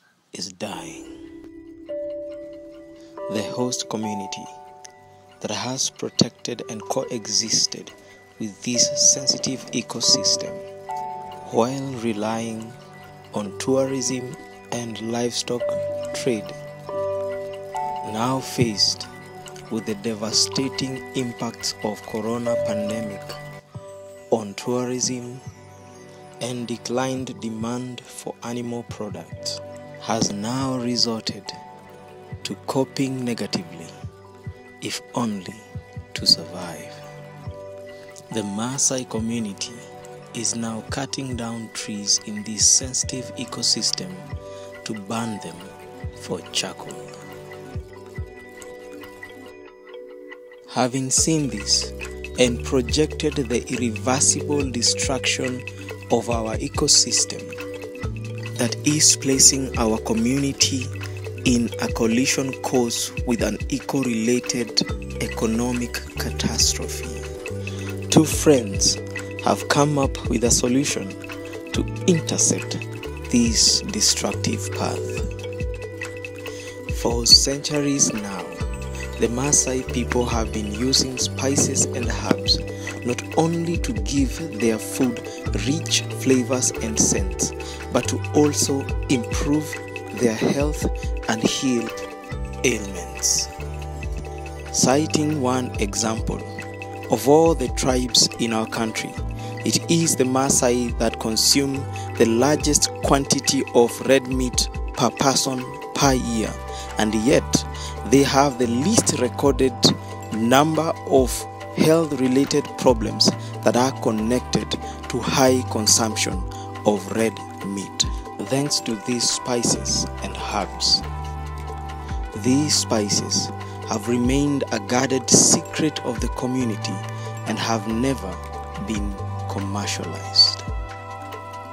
is dying. The host community that has protected and coexisted with this sensitive ecosystem while relying on tourism and livestock trade now faced with the devastating impacts of corona pandemic on tourism and declined demand for animal products has now resorted to coping negatively if only to survive. The Maasai community is now cutting down trees in this sensitive ecosystem to burn them for charcoal. Having seen this and projected the irreversible destruction of our ecosystem that is placing our community in a collision course with an eco related economic catastrophe. Two friends have come up with a solution to intercept this destructive path. For centuries now, the Maasai people have been using spices and herbs not only to give their food rich flavors and scents, but to also improve their health and heal ailments. Citing one example of all the tribes in our country, it is the Maasai that consume the largest quantity of red meat per person per year, and yet they have the least recorded number of health related problems that are connected to high consumption of red meat. Thanks to these spices and herbs, these spices have remained a guarded secret of the community and have never been commercialized.